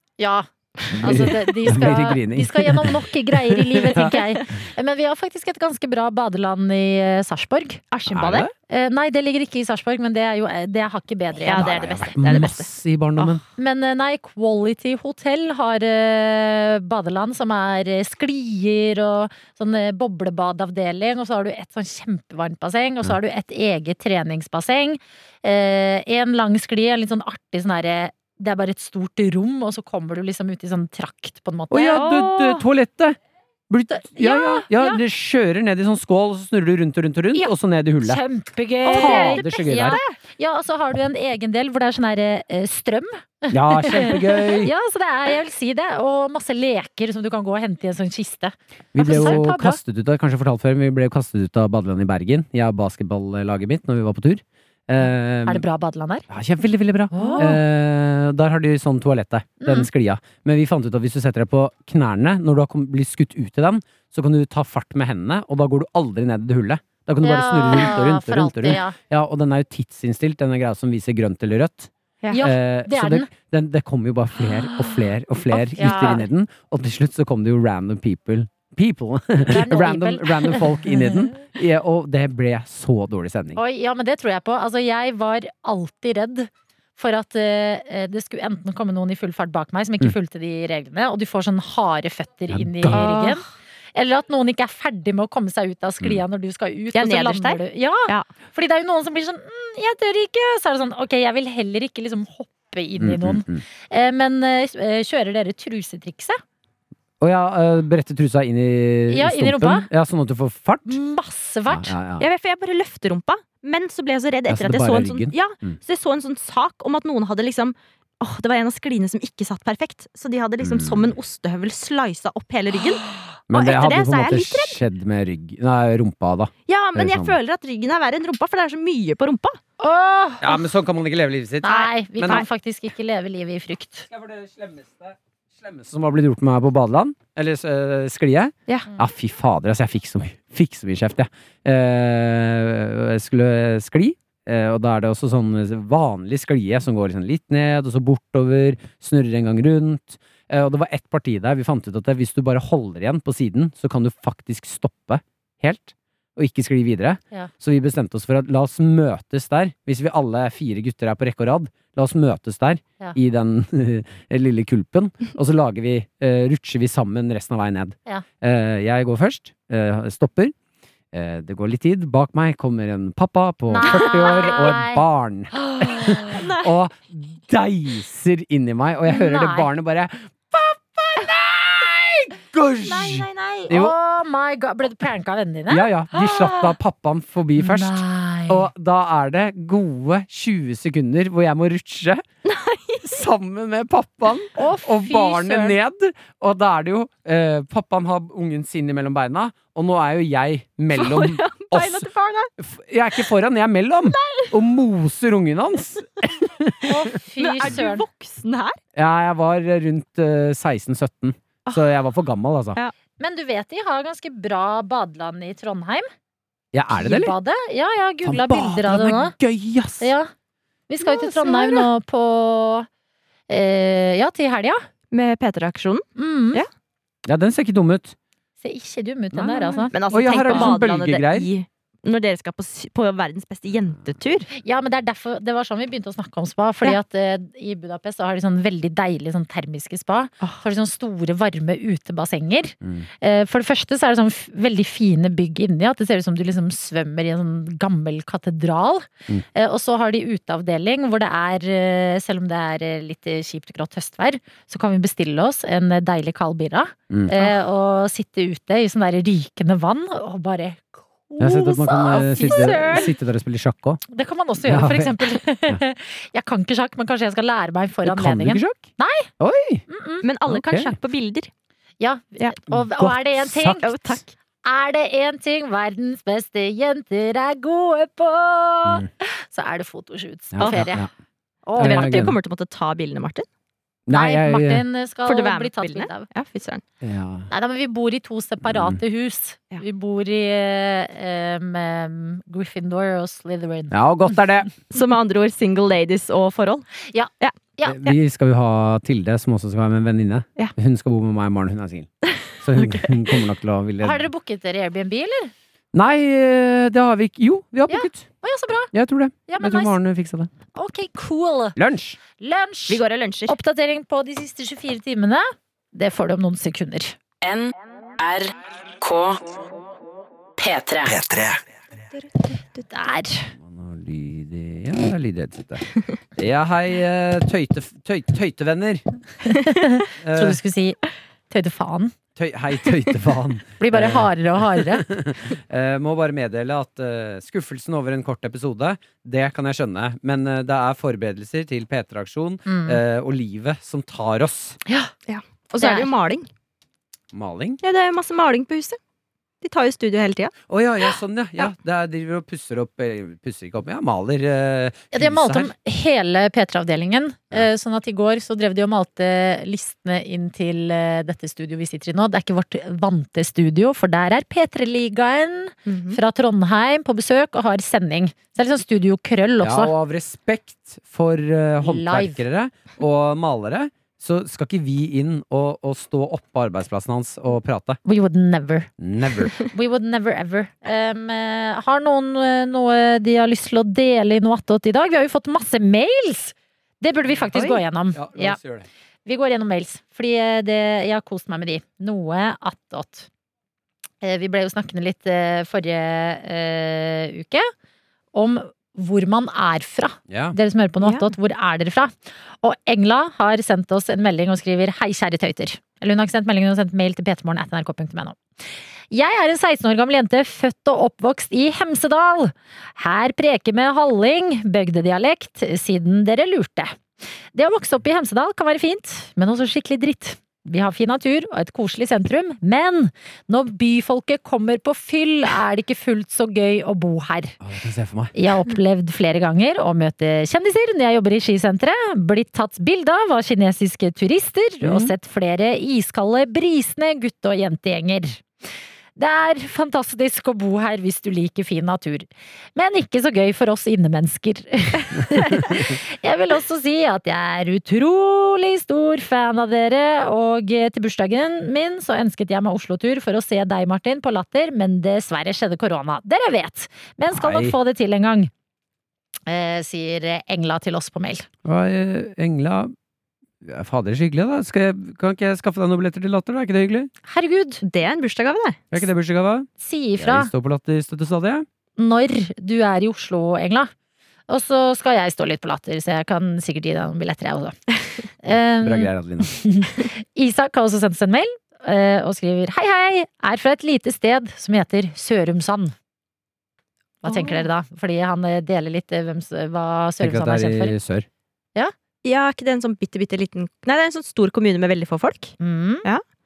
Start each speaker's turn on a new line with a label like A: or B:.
A: Ja. Altså, de, de,
B: Det blir
A: skal,
B: grining.
A: de skal gjennom nok greier i livet, tenker jeg. Men vi har faktisk et ganske bra badeland i eh, Sarpsborg.
C: Askimbadet?
A: Eh, nei, det ligger ikke i Sarpsborg, men det er jo eh, det er hakket bedre.
C: Ja, det er det beste. Det er det beste.
B: Masse i barndommen.
A: Men eh, nei, Quality Hotel har eh, badeland som er eh, sklier og sånn eh, boblebadavdeling. Og så har du et sånn kjempevarmt basseng, og så har du et eget treningsbasseng. Eh, en lang sklie, en litt sånn artig sånn herre Det er bare et stort rom, og så kommer du liksom ut i sånn trakt, på en måte.
B: Å ja, du, du,
C: Åh.
B: toalettet! Blir- Ja, ja, ja,
A: ja.
B: det kjører ned i sånn skål, og så snurrer du rundt og rundt og rundt,
A: Ja.
B: og så ned i hullet.
A: Kjempegøy!
B: Fader, så gøy det
A: ja.
B: er.
A: ja, og så har du en egen del hvor det er sånn her eh, strøm.
B: Ja, kjempegøy!
A: Ja, så det er, jeg vil si det. Og masse leker som du kan gå og hente i en sånn kiste. Ja,
B: Vi ble
A: for
B: jo
A: søren, Pablo.
B: kastet ut av kanskje fortalt før, men vi ble jo kastet ut av badelandet i Bergen. Jeg og basketballaget mitt når vi var på tur. Eh,
A: Er det bra badeland her?
B: Ja, kjempe- veldig, veldig bra. Eh, der har de sånn toalettet, den
A: Mm.
B: sklia. Men vi fant ut at hvis du setter deg på knærne når du har kom- blitt skutt ut i den, så kan du ta fart med hendene, og da går du aldri ned i det hullet. Da kan du bare snurre rundt og rundt. og rundt, og rundt.
A: ja.
B: Ja, og den er jo tidsinnstilt, den greia som viser grønt eller rødt.
A: Ja,
B: Eh,
A: det
B: så
A: er
B: det, den, det kommer jo bare flere og flere og flere
A: Å, ja.
B: gutter inn i den, og til slutt så kom det jo random people. People!
A: Random
B: random,
A: people.
B: random folk inn i den. Ja, og det ble så dårlig sending.
A: Oi, ja, men det tror jeg på. Altså, jeg var alltid redd for at eh, det skulle enten komme noen i full fart bak meg som ikke fulgte de reglene, og du får sånn harde føtter
B: Mm. Ja,
A: inn i
B: da-
A: ryggen. Eller at noen ikke er ferdig med å komme seg
B: Mm.
A: ut av sklia når du skal ut.
C: Ja,
A: og så
C: nederst
A: lander
C: der.
A: du- Ja,
C: Ja.
A: fordi det er jo noen som blir sånn mm, 'jeg tør ikke', så er det sånn 'ok, jeg vil heller ikke liksom hoppe inn i noen'.
B: Mm, mm, mm.
A: Eh, men eh, kjører dere trusetrikset?
B: Å ja, eh, brette trusa inn i
A: Ja, inn i
B: stumpen.
A: rumpa.
B: Ja, sånn at du får fart.
A: Masse fart.
B: Ja, ja, ja.
C: Jeg, vet, for jeg bare løfter rumpa, men så ble jeg så redd
B: Ja,
C: etter
B: så det
C: at jeg
B: bare
C: så
B: er
C: en sånn,
B: ryggen?
C: ja,
B: Mm.
C: så jeg så en sånn sak om at noen hadde liksom Åh, Det var en av skliene som ikke satt perfekt, så de hadde liksom
B: Mm.
C: som en ostehøvel slisa opp hele ryggen.
B: Men
C: Og
B: det
C: etter
B: hadde
C: det
B: jo på
C: så er
B: en
C: jeg
B: måte skjedd med rygg Nei, rumpa, da.
C: Ja, men
B: Det er
C: jeg
B: sant.
C: føler at ryggen er verre enn rumpa, for det er så mye på rumpa.
A: Åh!
B: Ja, men sånn kan man ikke leve livet sitt.
A: Nei, vi
B: Men-
A: kan faktisk ikke leve livet i frykt.
B: Skal jeg fortelle det slemmeste, slemmeste som har blitt gjort med meg på badeland? Eller eh, sklie?
A: Mm.
C: Ja.
B: fy fader, altså. Jeg fikk så mye, fikk så mye kjeft, jeg. Eh, jeg skulle skli. eh, Og da er det også sånn vanlig sklie som går liksom litt ned, og så bortover, snurrer en gang rundt. Eh, Og det var ett parti der vi fant ut at det- hvis du bare holder igjen på siden, så kan du faktisk stoppe helt. og ikke skli videre.
A: Ja.
B: Så vi bestemte oss for at la oss møtes der, hvis vi alle fire gutter er på rekke og rad. La oss møtes der,
A: Ja.
B: i den lille kulpen, og så lager vi, eh, rutsjer vi sammen resten av veien ned.
A: Ja.
B: Eh, jeg går først, eh, stopper. Eh, det går litt tid. Bak meg kommer en pappa på
A: Nei.
B: 40 år og et barn. og deiser inni meg, og jeg hører det
A: Nei.
B: barnet bare Pappa, nei! Gosj!
A: Nei, nei, nei.
B: Jo.
A: Oh my god. Ble du pranka av vennene dine?
B: Ja, ja. De slapp da pappaen forbi først.
A: Nei.
B: Og da er det gode 20 sekunder hvor jeg må rutsje sammen med pappaen
A: Å,
B: og
A: fy
B: barnet
A: søren.
B: ned. Og da er det jo eh, Pappaen har ungen sin mellom beina, og nå er jo jeg mellom
C: Beina
B: oss.
C: til barna.
B: F- Jeg er ikke foran, jeg er mellom! Og moser ungen hans.
A: Å, fy
C: Men er
A: søren.
C: du voksen her?
B: Ja, jeg var rundt eh, 16-17, så
A: Ah.
B: jeg var for gammel, altså.
C: Ja.
A: Men du vet de har ganske bra badeland i Trondheim?
B: Ja, er det det, eller?
A: Bybadet? Ja, jeg har googla
B: Faen,
A: bilder av det nå.
B: badeland er Gøy, ass!
A: Ja. Vi skal jo
C: Ja,
A: til
C: se her,
A: Trondheim nå på eh, Ja, til helga.
C: Med P3-aksjonen.
A: Mm.
C: Ja.
B: Ja, den ser ikke dum ut.
A: Ser ikke dum ut,
B: Nei,
A: den
B: nei,
A: der, altså.
C: Men altså,
B: Oi, her
C: tenk
B: er
C: på
B: det sånn
C: badelandet det
B: bølgegreier.
C: i når dere skal på, s- på verdens beste jentetur.
A: Ja, men det, er derfor, det var sånn vi begynte å snakke om spa. Fordi at eh, i Budapest så har de sånn veldig deilige sånn termiske spa.
C: Åh.
A: Så har de sånne store, varme utebassenger.
B: Mm.
A: Eh, for det første så er det sånn f veldig fine bygg inni. At det ser ut som du liksom svømmer i en sånn gammel katedral.
B: Mm.
A: Eh, og så har de uteavdeling hvor det er, eh, selv om det er eh, litt eh, kjipt og grått høstvær, så kan vi bestille oss en eh, deilig kald birra.
B: Mm.
A: Eh, og sitte ute i sånn der rykende vann og bare
B: Jeg har sett at man kan eh,
A: kose oss. Fy
B: sitte,
A: søren!
B: sitte der og spille sjakk òg.
A: Det kan man også
B: Ja,
A: gjøre, for
B: vel.
A: eksempel. Jeg kan ikke sjakk, men kanskje jeg skal lære meg for
B: Du kan du
A: anledningen.
B: ikke sjakk? Nei! Oi!
A: Mm,
C: Men alle kan
B: Ok.
C: sjakk på bilder.
A: Ja,
C: Ja.
A: og, og
B: Godt
A: er det én ting
B: sagt. Jo, takk.
A: Er det én ting verdens beste jenter er gode på,
B: Mm.
A: så er det fotoshoots
B: Ja,
A: på
B: ja,
A: ferie.
B: ja.
A: Å,
B: Ja,
C: Du
B: ja,
C: vet at
A: Martin.
C: du
B: gøy.
C: kommer til å måtte ta bildene, Martin?
A: Nei,
B: Nei, jeg,
A: Martin
C: Får
A: skal
C: du være
A: bli
C: med på
A: tatt
C: bildene?
A: bilde av.
C: Ja, fy søren.
B: ja.
A: Nei da, men vi bor i to
B: Mm.
A: separate hus.
C: Ja.
A: Vi bor i eh, em, em, Gryffindor og Slytherin.
B: ja, og godt er det!
C: Så med andre ord single ladies og forhold.
A: Ja.
B: Vi skal jo ha Tilde, som også skal være med en venninne.
C: Ja.
B: Hun skal bo med meg i morgen, hun er singel. Så hun, hun kommer nok til å ville
A: Har dere booket dere Airbnb, eller?
B: Nei, eh, det har vi ikke. Jo, vi har
A: Ja.
B: booket.
A: Å ja, så bra.
B: Jeg tror det.
A: Ja,
B: Jeg
A: men
B: tror
A: nice.
B: Maren fiksa det.
A: Ok, cool.
B: Lunsj!
A: Lunsj!
C: Vi går og lunsjer.
A: Oppdatering på de siste 24 timene. Det får du om noen sekunder.
D: NRK P3.
A: Der.
B: Nå lyder Ja, det er lyd i headsetet. Ja, hei, eh, tøyte, tøy, tøytevenner.
A: Jeg trodde
B: Eh,
A: du skulle si tøyde faen.
B: tøy, hei, tøytefaen.
A: Blir bare hardere og hardere.
B: Eh, må bare meddele at eh, skuffelsen over en kort episode, det kan jeg skjønne. Men eh, det er forberedelser til P3-aksjon
A: Mm.
B: eh, og livet som tar oss.
C: Og så er det jo maling.
B: Maling?
C: Ja, det er masse maling på huset. De tar jo studio hele tida.
B: Å ja, ja, sånn ja. ja. Det er, driver og pusser opp eh, Pusser ikke opp, ja, maler eh,
A: Ja, de har
B: huset
A: malt
B: her.
A: om hele P3-avdelingen. eh, Sånn at i går så drev de og malte listene inn til eh, dette studioet vi sitter i nå. Det er ikke vårt vante studio, for der er P3-ligaen
B: Mm.
C: Mhm.
A: fra Trondheim på besøk og har sending. Så det er litt sånn Studio Krøll
B: Ja, og
A: også.
B: av respekt for eh,
A: Live.
B: håndverkere og malere, så skal ikke vi inn og, og stå oppå arbeidsplassen hans og prate.
A: We would never.
B: Never.
A: We would never ever. Um, eh, har noen eh, noe de har lyst til å dele i noe attåt i dag? Vi har jo fått masse mails! Det burde vi faktisk
C: Oi.
A: gå gjennom.
B: Ja, la
A: Ja,
B: oss gjøre det.
A: vi går gjennom mails, fordi eh, det, jeg har kost meg med de. Noe attåt. Eh, Vi ble jo snakkende litt eh, forrige eh, uke om hvor man er fra.
B: Ja.
A: Dere som hører på noe
C: Ja.
A: attåt, hvor er dere fra? Og Engla har sendt oss en melding og skriver 'Hei, kjære tøyter'. Eller hun har ikke sendt melding, hun har sendt mail til ptmorgen.nrk.no. Jeg er en 16 år gammel jente, født og oppvokst i Hemsedal. Her preker med halling, bygdedialekt, siden dere lurte. Det å vokse opp i Hemsedal kan være fint, men også skikkelig dritt. Vi har fin natur og et koselig sentrum, men når byfolket kommer på fyll, er det ikke fullt så gøy å bo her.
B: Å, det kan jeg se for meg.
A: Jeg har opplevd flere ganger å møte kjendiser når jeg jobber i skisenteret, blitt tatt bilde av av kinesiske turister og sett flere iskalde, brisende gutte- og jentegjenger. Det er fantastisk å bo her hvis du liker fin natur, men ikke så gøy for oss innemennesker. jeg vil også si at jeg er utrolig stor fan av dere, og eh, til bursdagen min så ønsket jeg meg Oslo-tur for å se deg, Martin, på Latter, men dessverre skjedde korona. Dere vet! Men skal nok
B: Nei.
A: få det til en gang, eh, sier Engla til oss på mail.
B: Hva, eh, Engla ja, Fader, så hyggelig, da. Skal jeg, kan ikke jeg skaffe deg noen billetter til Latter? da? Er ikke det hyggelig?
A: Herregud,
C: Det er en bursdagsgave, det.
B: Er ikke det bursdagsgave?
A: si ifra!
B: Jeg står på Latter støtte stadig, jeg.
A: når du er i Oslo, Engla. Og så skal jeg stå litt på latter, så jeg kan sikkert gi deg noen billetter, jeg også. Um,
B: Bra greier, Adelina.
A: Isak har også sendt oss en mail eh, og skriver Hei, hei! Er fra et lite sted som heter Sørumsand. Hva tenker
C: Åh.
A: dere da? Fordi han eh, deler litt eh, hvem, s- hva
B: Tenker
A: Sørumsand
B: at
A: er
B: det
A: kjent
B: er
A: for.
B: i sør.
C: Ja, er ikke det en sånn bitte, bitte liten Nei, det er en sånn stor kommune med veldig få folk.
A: Mm.
C: Eh,